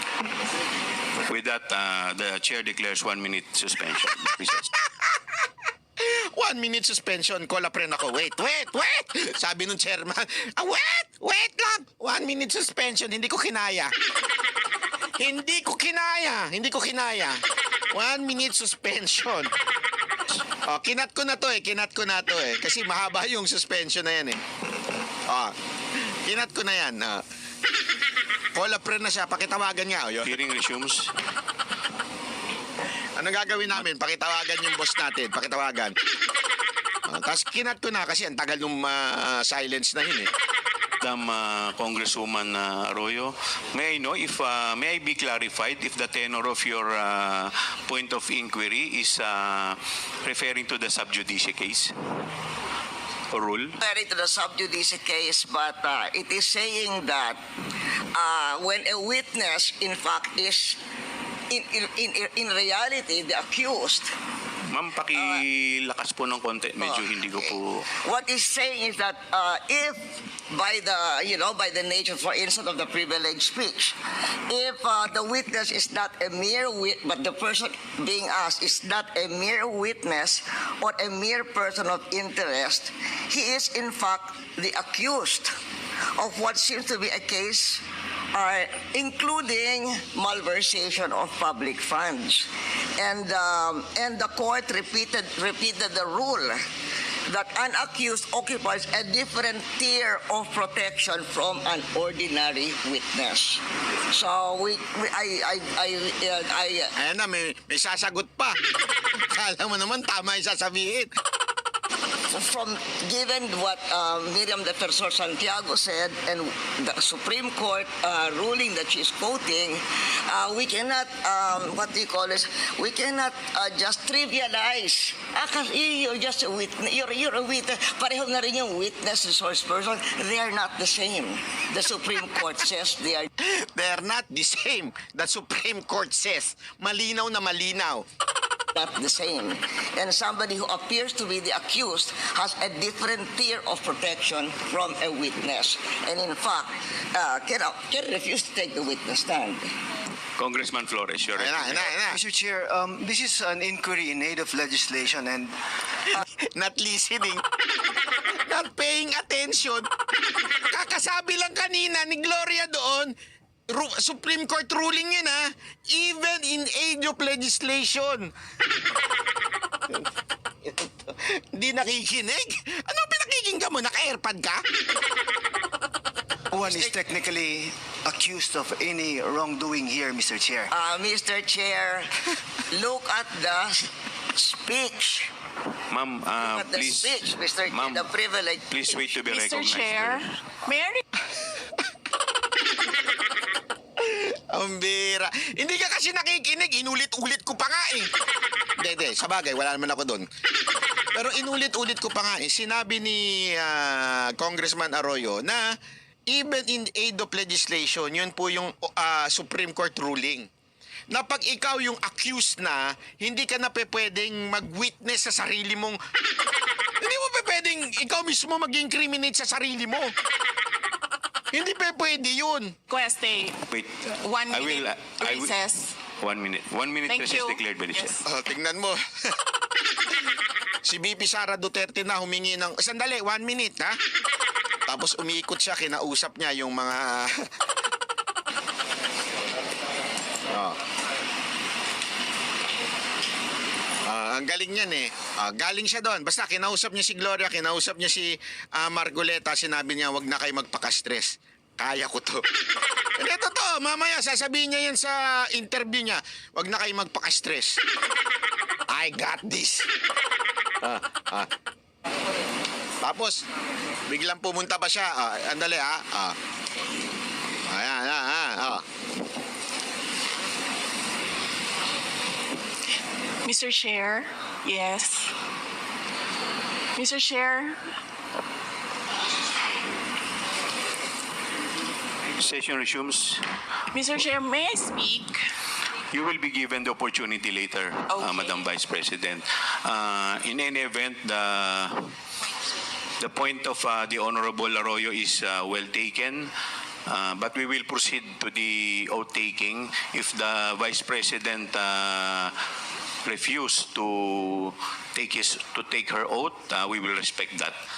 With that, uh, the chair declares one minute suspension. Recess. One minute suspension. Call up rin ako. Wait, wait, wait! Sabi nung chairman, ah, wait, wait lang! One minute suspension. Hindi ko kinaya. Hindi ko kinaya. Hindi ko kinaya. One minute suspension. Oh, kinat ko na to eh. Kinat ko na to eh. Kasi mahaba yung suspension na yan eh. Oh, kinat ko na yan. Oh. Call rin na siya. Pakitawagan nga. Oh, yun. Hearing resumes. Anong gagawin namin? Pakitawagan yung boss natin. Pakitawagan. Uh, Tapos kinat ko na kasi ang tagal nung ah, silence na yun eh. Madam uh, Congresswoman uh, Arroyo, may I know if uh, may I be clarified if the tenor of your uh, point of inquiry is uh, referring to the sub judice case or rule? referring to the sub judice case, but uh, it is saying that uh, when a witness, in fact, is in, in, in, in reality the accused. Ma'am, pakilakas po ng konti. Medyo hindi ko po... What is saying is that uh, if by the you know by the nature, for instance, of the privilege speech, if uh, the witness is not a mere wit, but the person being asked is not a mere witness or a mere person of interest, he is in fact the accused of what seems to be a case are including malversation of public funds. And, um, and the court repeated, repeated the rule that an accused occupies a different tier of protection from an ordinary witness. So we, we I, I, I, uh, I, Ayan na, may, may sasagot pa. Kala mo naman tama yung sasabihin. From given what uh, Miriam Defensor Santiago said and the Supreme Court uh, ruling that she's quoting, uh, we cannot, um, what do you call this? We cannot uh, just trivialize. Ah, kasi you're just a witness. You're, you're a witness. Pareho na rin yung witness resource person. They are not the same. The Supreme Court says they are They're not the same. The Supreme Court says. Malinaw na malinaw. Not the same. And somebody who appears to be the accused has a different tier of protection from a witness. And in fact, uh, can, can refuse to take the witness stand. Congressman Flores, you're Ayan na, ayan na, ayan na. Mr. Chair, um, this is an inquiry in aid of legislation and Not listening. Not paying attention. Kakasabi lang kanina ni Gloria doon, ru- Supreme Court ruling yun ha, even in age of legislation. Hindi nakikinig? Ano pinakikinggan mo? Naka-airpod ka? one is technically accused of any wrongdoing here, Mr. Chair. Uh, Mr. Chair, look at the speech. Ma'am, uh, At the please, speech, Mr. Chair, ma'am, the privilege. please wait to be Mr. recognized. Chair, Mary, Ang bira. Hindi ka kasi nakikinig. Inulit-ulit ko pa nga eh. Hindi, hindi. Sa bagay, wala naman ako doon. Pero inulit-ulit ko pa nga eh. Sinabi ni ah, Congressman Arroyo na even in aid of legislation, yun po yung ah, Supreme Court ruling. Na pag ikaw yung accused na, hindi ka na pwedeng mag-witness sa sarili mong... hindi mo pwedeng ikaw mismo mag-incriminate sa sarili mo. Hindi pe pwede yun. Cueste, Wait. one I will, minute uh, I will- recess. One minute. One minute Thank recess you. declared by the chair. Yes. Oh, tingnan mo. si BP Sara Duterte na humingi ng... Sandali, one minute, ha? Tapos umiikot siya, kinausap niya yung mga... oh. Ah, ang galing niyan eh. Ah, galing siya doon. Basta kinausap niya si Gloria, kinausap niya si ah, Margoleta, sinabi niya, wag na kayo magpaka-stress. Kaya ko to. Hindi, totoo. Mamaya, sasabihin niya yan sa interview niya, wag na kayo magpaka-stress. I got this. Ah, ah. Tapos, biglang pumunta pa siya. Ah, andali ha. Ah. Mr. Chair, yes. Mr. Chair, Session resumes. Mr. Chair, may I speak? You will be given the opportunity later, uh, Okay. Madam Vice President. Uh, in any event, the the point of uh, the Honorable Arroyo is uh, well taken. Uh, but we will proceed to the oath taking if the Vice President uh, refuse to take his to take her oath. Uh, we will respect that.